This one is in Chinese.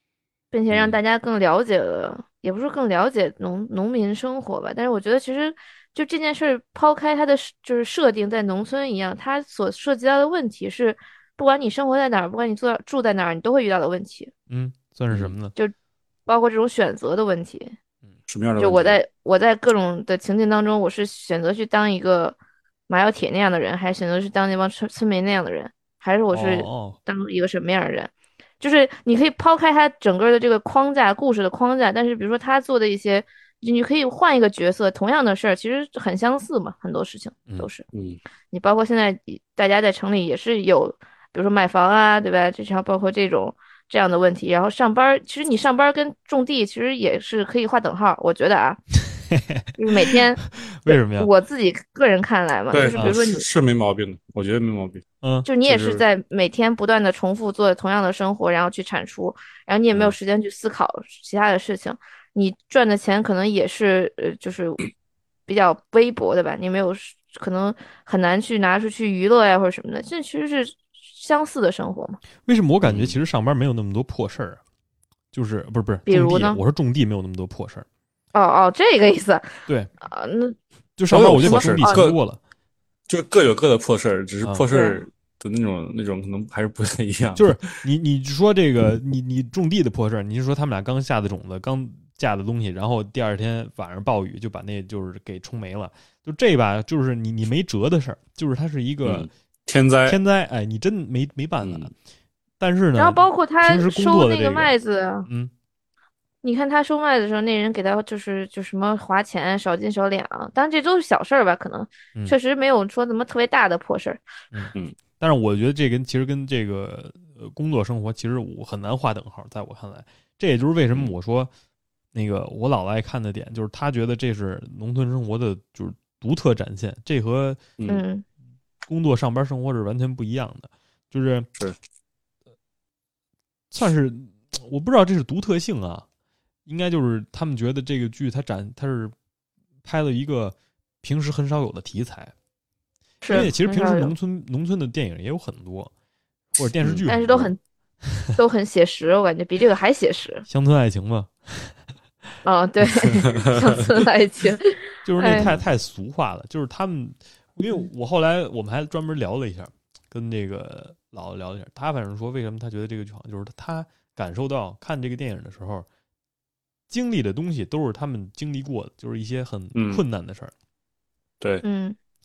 并且让嗯大家更了解了，也不是更了解农农民生活吧。但是我觉得，其实就这件事儿，抛开它的设就是设定在农村一样，它所涉及到的问题是，不管你生活在哪儿，不管你住住在哪儿，你都会遇到的问题，嗯，算是什么呢？包括这种选择的问题。什么样的就问我题在我在各种的情境当中，我是选择去当一个马小铁那样的人，还是选择去当那帮村村民那样的人，还是我是哦哦当一个什么样的人？就是你可以抛开他整个的这个框架、故事的框架，但是比如说他做的一些，就你可以换一个角色，同样的事儿其实很相似嘛，很多事情都嗯是。嗯你包括现在大家在城里也是有，比如说买房啊，对吧？这像包括这种这样的问题。然后上班儿，其实你上班儿跟种地其实也是可以划等号，我觉 得啊，就是每天为什么呀？我自己个人看来嘛，就对，啊是比如说你是，是没毛病的，我觉得没毛病。嗯，就你也就是是在每天不断的重复做同样的生活，然后去产出，然后你也没有嗯时间去思考其他的事情，你赚的钱可能也是呃，就是比较微薄的吧，你没有时可能很难去拿出去娱乐呀或者什么的，这其实是相似的生活嘛。为什么我感嗯觉其实上班没有那么多破事儿啊？就是不是不是，比如种地呢我说种地没有那么多破事儿，哦哦，这个意思啊，对，那就上班都有我就把破种事儿地各全过了。就是各有各的破事儿，只是啊破事儿的那种、那种可能还是不太一样。就是你你说这个嗯你你种地的破事儿，你是说他们俩刚下的种子，刚架的东西，然后第二天晚上暴雨就把那就是给冲没了，就这吧，就是你你没辙的事儿，就是它是一个嗯天灾，天灾，哎，你真没没办法嗯。但是呢，然后包括他平时工收作的那这个麦子啊，嗯，你看他收麦的时候，那人给他就是就什么划钱少斤少两，当然这都是小事儿吧，可能嗯确实没有说什么特别大的破事儿。但是我觉得这跟其实跟这个呃工作生活其实我很难划等号，在我看来，这也就是为什么我说那个我姥姥爱看的点，就是她觉得这是农村生活的就是独特展现，这和嗯，嗯工作、上班、生活是完全不一样的，就是是算是我不知道这是独特性啊，应该就是他们觉得这个剧它展它是拍了一个平时很少有的题材，是嗯因为其实很平少时有嗯农村农村的电影也有很多，或者电视剧多，但是都很都很写实，我感觉比这个还写实。乡村爱情嘛，啊、对，乡村爱情，就是那哎太太俗化了，就是他们，因为我后来我们还专门聊了一下，跟那个老聊了一下，他反正说为什么他觉得这个剧好，就是他感受到看这个电影的时候，经历的东西都是他们经历过的，就是一些很嗯困难的事儿，对，嗯